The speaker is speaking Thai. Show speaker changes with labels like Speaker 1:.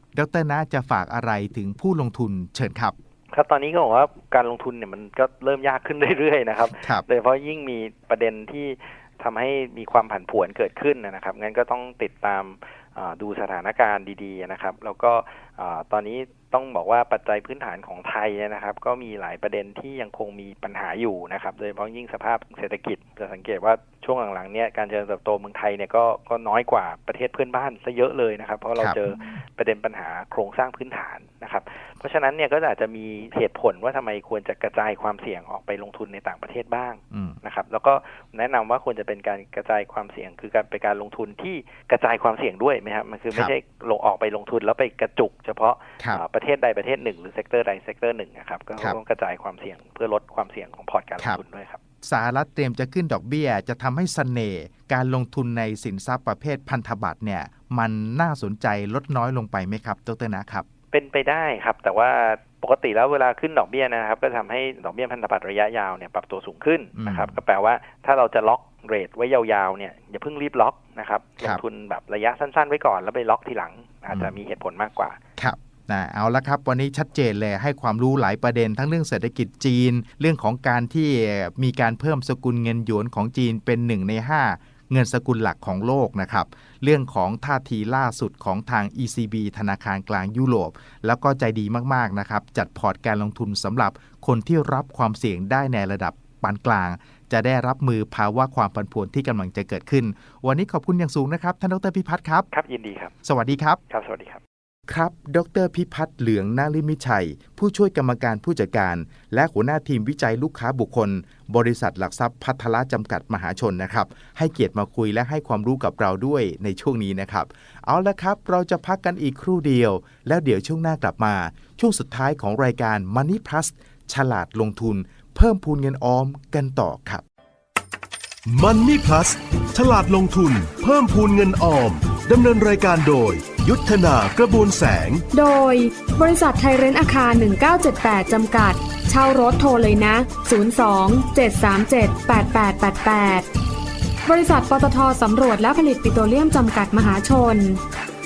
Speaker 1: ดรนะจะฝากอะไรถึงผู้ลงทุนเชิญครับ
Speaker 2: ครับตอนนี้ก็บอกว่าการลงทุนเนี่ยมันก็เริ่มยากขึ้นเรื่อยๆนะครับ
Speaker 1: ครับ
Speaker 2: โดยเฉพาะยิ่งมีประเด็นที่ทำให้มีความผันผวนเกิดขึ้นนะครับงั้นก็ต้องติดตามอ่าดูสถานการณ์ดีๆนะครับ แล้วก็อ่าตอนนี้ ต้องบอกว่าปัจจัยพื้นฐานของไทยนะครับ ก็มีหลายประเด็นที่ยังคงมีปัญหาอยู่นะครับ โดยเฉพาะยิ่งสภาพเศรษฐกิจจะสังเกตว่า ช่วงหลังๆเนี่ยการเจริญเติบโตเมืองไทยเนี่ยก็ก็น้อยกว่าประเทศเพื่อนบ้านซะเยอะเลยนะครับ เพราะเรา
Speaker 1: ครับ
Speaker 2: เจอประเด็นปัญหาโครงสร้างพื้นฐานนะครับ เพราะฉะนั้นเนี่ยก็อาจจะมีเหตุผลว่าทำไมควรจะกระจายความเสี่ยงออกไปลงทุนในต่างประเทศบ้าง
Speaker 1: อืม
Speaker 2: นะครับ แล้วก็แนะนำว่าควรจะเป็นการกระจายความเสี่ยง คือการเป็นการลงทุนที่กระจายความเสี่ยงด้วยไหมครับมันคือ
Speaker 1: ค
Speaker 2: ไม่
Speaker 1: รับ
Speaker 2: ใช่ลงออกไปลงทุนแล้วไปกระจุก เฉพาะ
Speaker 1: ครับ
Speaker 2: อ่าประเทศใดประเทศหนึ่งหรือเซกเตอร์ใดเซกเตอร์หนึ่งนะครับก็
Speaker 1: ครับ
Speaker 2: ต้องกระจายความเสี่ยงเพื่อลดความเสี่ยงของพอร์ตการล
Speaker 1: ครั
Speaker 2: ง
Speaker 1: บ
Speaker 2: ทุนด้วยครับ
Speaker 1: สหรัฐเตรียมจะขึ้นดอกเบี้ย จะทำให้เสน่ห์การลงทุนในสินทรัพย์ประเภทพันธบัตรเนี่ย มันน่าสนใจลดน้อยลงไปไหมครับดรนะครับ
Speaker 2: เป็นไปได้ครับ แต่ว่าปกติแล้วเวลาขึ้นดอกเบี้ยนะครับ ก็ทำให้ดอกเบี้ยพันธบัตรระยะยาวเนี่ยปรับตัวสูงขึ้นนะครับ
Speaker 1: อืม
Speaker 2: ก็แปลว่าถ้าเราจะล็อกเรทไว้ยาวๆเนี่ยอย่าเพิ่งรีบล็อกนะครับ
Speaker 1: ค
Speaker 2: ล
Speaker 1: รั
Speaker 2: ง
Speaker 1: บ
Speaker 2: ทุนแบบระยะสั้นๆไว้ก่อนแล้วไปล็อกทีหลัง อาจจะ
Speaker 1: อืม
Speaker 2: มีเหตุผลมากกว่า
Speaker 1: ครับ นะเอาละครับ วันนี้ชัดเจนเลยให้ความรู้หลายประเด็นทั้งเรื่องเศรษฐกิจจีน เรื่องของการที่มีการเพิ่มสกุลเงินหยวนของจีนเป็นหนึ่งใน 5 เงินสกุลหลักของโลกนะครับ เรื่องของท่าทีล่าสุดของทาง ECB ธนาคารกลางยุโรป แล้วก็ใจดีมาก ๆ นะครับ จัดพอร์ตการลงทุนสำหรับคนที่รับความเสี่ยงได้ในระดับปานกลางจะได้รับมือภาวะความผันผวนที่กำลังจะเกิดขึ้น วันนี้ขอบคุณอย่างสูงนะครับ ท่านดรพิพัฒน์ครับ
Speaker 2: ครับ ยินดีครับ
Speaker 1: สวัสดีครับ
Speaker 2: ครับ สวัสดีครับ
Speaker 1: ครับ ดรพิพัฒน์เหลืองนาลิมิชัย ผู้ช่วยกรรมการผู้จัดการ และหัวหน้าทีมวิจัยลูกค้าบุคคล บริษัทหลักทรัพย์พัทละจำกัดมหาชนนะครับ ให้เกียรติมาคุยและให้ความรู้กับเราด้วยในช่วงนี้นะครับ เอาละครับ เราจะพักกันอีกครู่เดียว แล้วเดี๋ยวช่วงหน้ากลับมา ช่วงสุดท้ายของรายการ Money Plus ฉลาดลงทุน เพิ่มพูนเงินออมกันต่อครับ
Speaker 3: Money Plus ฉลาดลงทุน เพิ่มพูนเงินออม ดำเนินรายการโดย ยุทธนากระบวนแสง
Speaker 4: โดย บริษัทไทยเรนท์อาคาร 1978 จำกัด เช่ารถโทรเลยนะ 02 737 8888 บริษัทปตทสำรวจและผลิตปิโตรเลียมจำกัดมหาชน